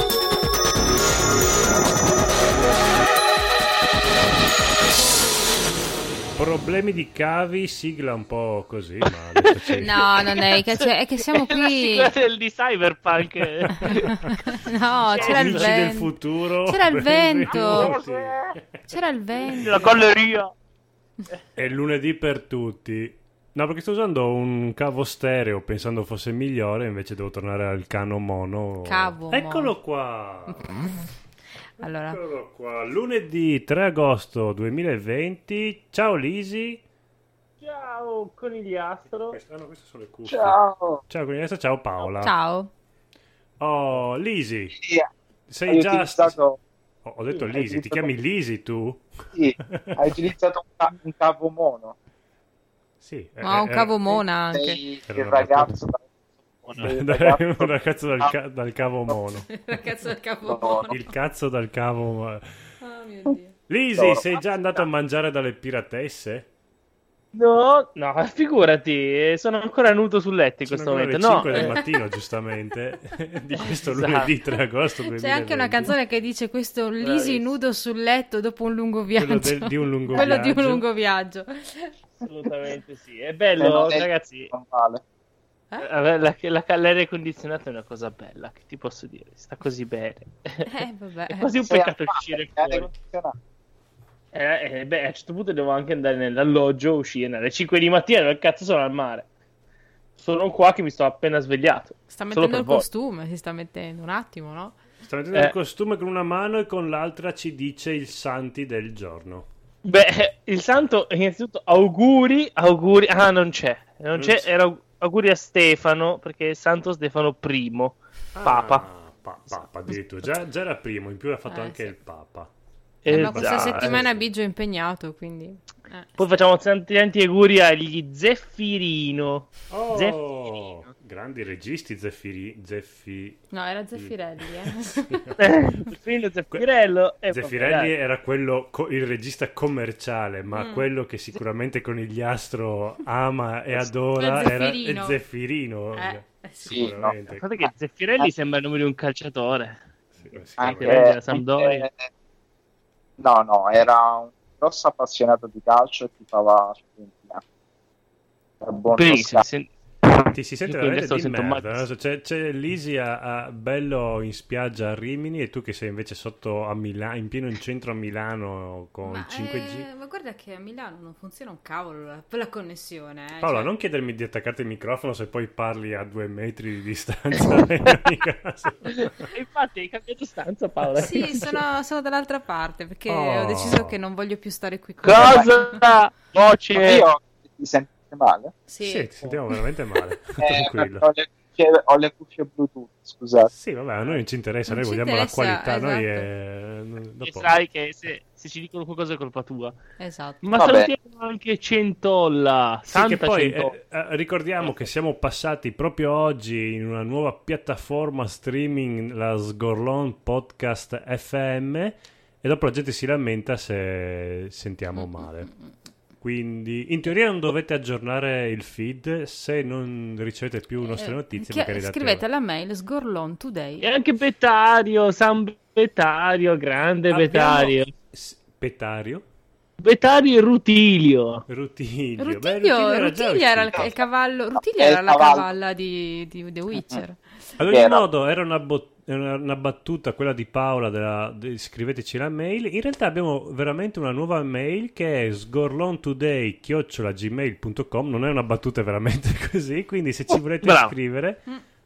Problemi di cavi, sigla un po' così, ma No, non è che, cioè, è che siamo La qui. sigla del- di Cyberpunk. No, c'era il Amici del vento. futuro. C'era il vento. benvenuti. C'era il vento. La galleria. È lunedì per tutti. No, perché sto usando un cavo stereo pensando fosse migliore, invece devo tornare al cano mono. Cavo Eccolo mono. qua. Allora, Eccolo qua. Lunedì 3 agosto 2020. Ciao Lisi. Ciao, conigliastro. Queste, ah, no, queste sono le cuffie. Ciao. Ciao quindi adesso ciao Paola. ciao. Oh, Lisi. Sì, Sei hai già utilizzato, Oh, ho detto Sì, hai Lisi, ti utilizzato- chiami Lisi tu? sì, hai utilizzato un, ca- un cavo mono. Sì, eh, Ma ho un eh, cavo mona anche. Sei Era il una ragazzo sei il Dai, un ragazzo dal, ca- dal cavo mono. Cazzo del cavo No, mono. Il cazzo dal cavo mono. Oh mio dio. Lisi, No, sei no. già andato a mangiare dalle piratesse? No, no, figurati, eh, sono ancora nudo sul letto in Sono questo ancora momento. le No, 5 del eh, mattino, giustamente, di questo Esatto. lunedì 3 agosto 2020. C'è anche una canzone che dice questo Lisi Bravissimo. nudo sul letto dopo un lungo Quello viaggio. del- di un lungo Quello di viaggio. un lungo viaggio. assolutamente sì. È Eh, bello, non è- ragazzi. non vale. eh, La, la caldaria condizionata è una cosa bella, che ti posso dire? Sta così bene. Eh, vabbè. È quasi un Sei peccato armato, uscire l'aria fuori. condizionata. Eh, eh, beh, a un certo punto devo anche andare nell'alloggio, uscire alle 5 di mattina, dove cazzo sono al mare? Sono qua che mi sto appena svegliato. Sta Solo mettendo per il voi. costume, si sta mettendo un attimo, no? Sta mettendo il Eh. costume con una mano e con l'altra ci dice il santi del giorno. Beh, il santo, innanzitutto, auguri, auguri. Ah, non c'è, non c'è. c'è. Era auguri a Stefano, perché è il santo Stefano I. Papa. Ah, pa- papa addirittura. Già, già era primo, in più ha fatto Eh, anche sì. il papa. Eh, Eh, ma questa già, settimana eh. Biggio è impegnato, quindi... eh. Poi facciamo tanti, tanti auguri agli Zeffirino. Oh, Zeffirino. grandi registi Zeffiri, Zeffi... Eh, No, era Zeffirelli, eh. Zeffirino, Zeffirello. eh, vabbè, Zeffirelli dai. era quello, co- il regista commerciale, ma Mm. quello che sicuramente con il Conigliastro ama e adora Lo era Zeffirino. è Zeffirino. Eh, sì. Sicuramente. Guardate che Zeffirelli sembra il nome di un calciatore. Sì, sì, Anche sicuramente. Angela Sampdoria. eh, no, no, era un grosso appassionato di calcio e tifava Fiorentina. Era buon Benissimo. toscano. se- Ti si Io sente con il veramente gesto di sento merda, Max. no? C'è, c'è Lisi a, a bello in spiaggia a Rimini e tu che sei invece sotto a Milano, in pieno in centro a Milano con il 5G. ma eh, guarda che a Milano non funziona un cavolo la, la connessione. eh, cioè Paola, non chiedermi di attaccarti il microfono se poi parli a due metri di distanza. in ogni caso. E Infatti, hai cambiato stanza, Paola. Sì, sono, sono dall'altra parte perché Oh. ho deciso che non voglio più stare qui. con Cosa? Voce. Io ti senti male? Sì. Sì. ti sentiamo veramente male. Eh, Tranquillo. perché ho, le cuffie, ho le cuffie Bluetooth, scusate. Sì, vabbè, a noi non ci interessa, Non noi ci vogliamo la interessa, qualità. Noi esatto. è... E dopo- sai che se, se ci dicono qualcosa è colpa tua. Esatto. Ma Vabbè. salutiamo anche Centolla. Sì, Santa che poi Centolla. eh, eh, ricordiamo che siamo passati proprio oggi in una nuova piattaforma streaming, la Sgorlon Podcast FM, e dopo la gente si lamenta se sentiamo male. Quindi in teoria non dovete aggiornare il feed se non ricevete più nostre Eh, notizie. chi- magari date- Eh, scrivete alla mail sgorlon today. E anche Betario, San Betario, grande Abbiamo- Betario. S- Petario? Betario e Rutilio. Rutilio. Beh, Rutilio, già Rutilio era il, uscito. il cavallo, Rutilio È il era la cavallo. cavalla di, di The Witcher. Ad ogni Era. modo, era una, bo- era una battuta quella di Paola. Della, de- scriveteci la mail. In realtà abbiamo veramente una nuova mail che è sgorlontoday.gmail.com. Non è una battuta, è veramente così. Quindi, se ci Oh, volete bravo. scrivere Mm.